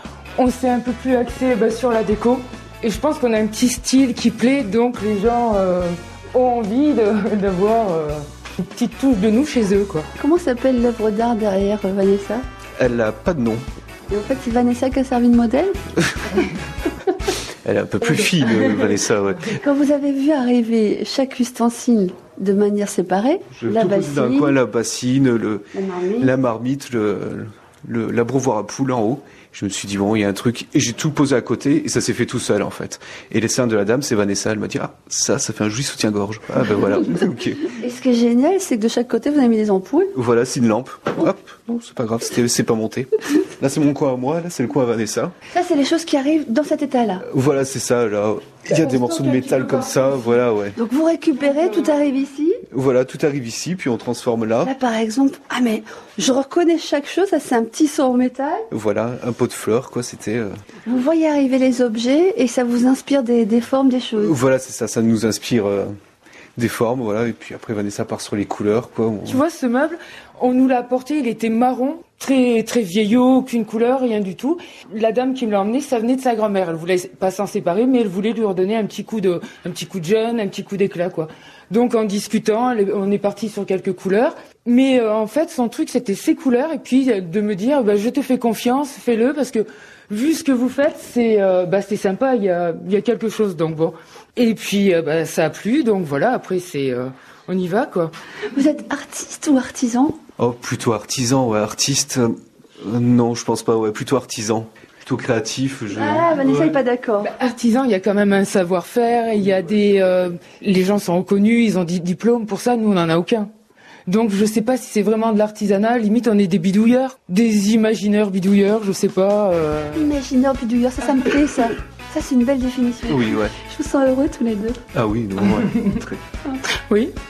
on s'est un peu plus axé eh ben, sur la déco. Et je pense qu'on a un petit style qui plaît, donc les gens euh, ont envie de- d'avoir euh, une petite touche de nous chez eux, quoi. Comment s'appelle l'œuvre d'art derrière euh, Vanessa Elle a pas de nom. Et en fait, c'est Vanessa qui a servi de modèle. Elle est un peu plus fine, euh, Vanessa. Ouais. Quand vous avez vu arriver chaque ustensile de manière séparée, Je la tout pose d'un bassine, coin, la bassine, le, la marmite, la marmite, le, le- l'abreuvoir à poule en haut. Je me suis dit, bon, il y a un truc. Et j'ai tout posé à côté et ça s'est fait tout seul en fait. Et les seins de la dame, c'est Vanessa. Elle m'a dit, ah, ça, ça fait un joli soutien-gorge. Ah ben voilà, ok. Et ce qui est génial, c'est que de chaque côté, vous avez mis des ampoules. Voilà, c'est une lampe. Hop, non, c'est pas grave, c'était- c'est pas monté. Là, c'est mon coin à moi, là, c'est le coin à Vanessa. Ça, c'est les choses qui arrivent dans cet état-là. Voilà, c'est ça, là. Il y a des morceaux de métal comme ça, voilà, ouais. Donc vous récupérez, tout arrive ici. Voilà, tout arrive ici, puis on transforme là. Là, par exemple, ah mais je reconnais chaque chose. Ça, c'est un petit saut en métal. Voilà, un pot de fleurs, quoi, c'était... euh, Vous voyez arriver les objets et ça vous inspire des, des formes, des choses. Voilà, c'est ça, ça nous inspire euh, des formes, voilà. Et puis après, Vanessa part sur les couleurs, quoi. on- Tu vois, ce meuble, on nous l'a apporté, il était marron, très très vieillot, aucune couleur, rien du tout. La dame qui me l'a emmené, ça venait de sa grand-mère. Elle voulait pas s'en séparer, mais elle voulait lui redonner un petit coup de, un petit coup de jeune, un petit coup d'éclat, quoi. Donc en discutant, elle- on est parti sur quelques couleurs. Mais euh, en fait, son truc, c'était ses couleurs. Et puis euh, de me dire, bah, je te fais confiance, fais-le, parce que vu ce que vous faites, c'est euh, bah, c'est sympa, il y a, il y a quelque chose. Donc bon. Et puis euh, bah, ça a plu, donc voilà, après c'est... euh, on y va, quoi. Vous êtes artiste ou artisan Oh, plutôt artisan, ouais, artiste... euh, euh, non, je pense pas, ouais, plutôt artisan. Plutôt créatif, je... Ah, Vanessa Ouais. n'est pas d'accord. Artisan, Bah, il y a quand même un savoir-faire, il y a des... euh, les gens sont reconnus, ils ont des diplômes, pour ça, nous, on n'en a aucun. Donc, je sais pas si c'est vraiment de l'artisanat, limite, on est des bidouilleurs, des imagineurs bidouilleurs, je sais pas... euh. Imagineur, bidouilleur, ça, ça me plaît, ça. Ça, c'est une belle définition. Oui, ouais. Je vous sens heureux tous les deux. Ah oui, non, ouais. Très- Oui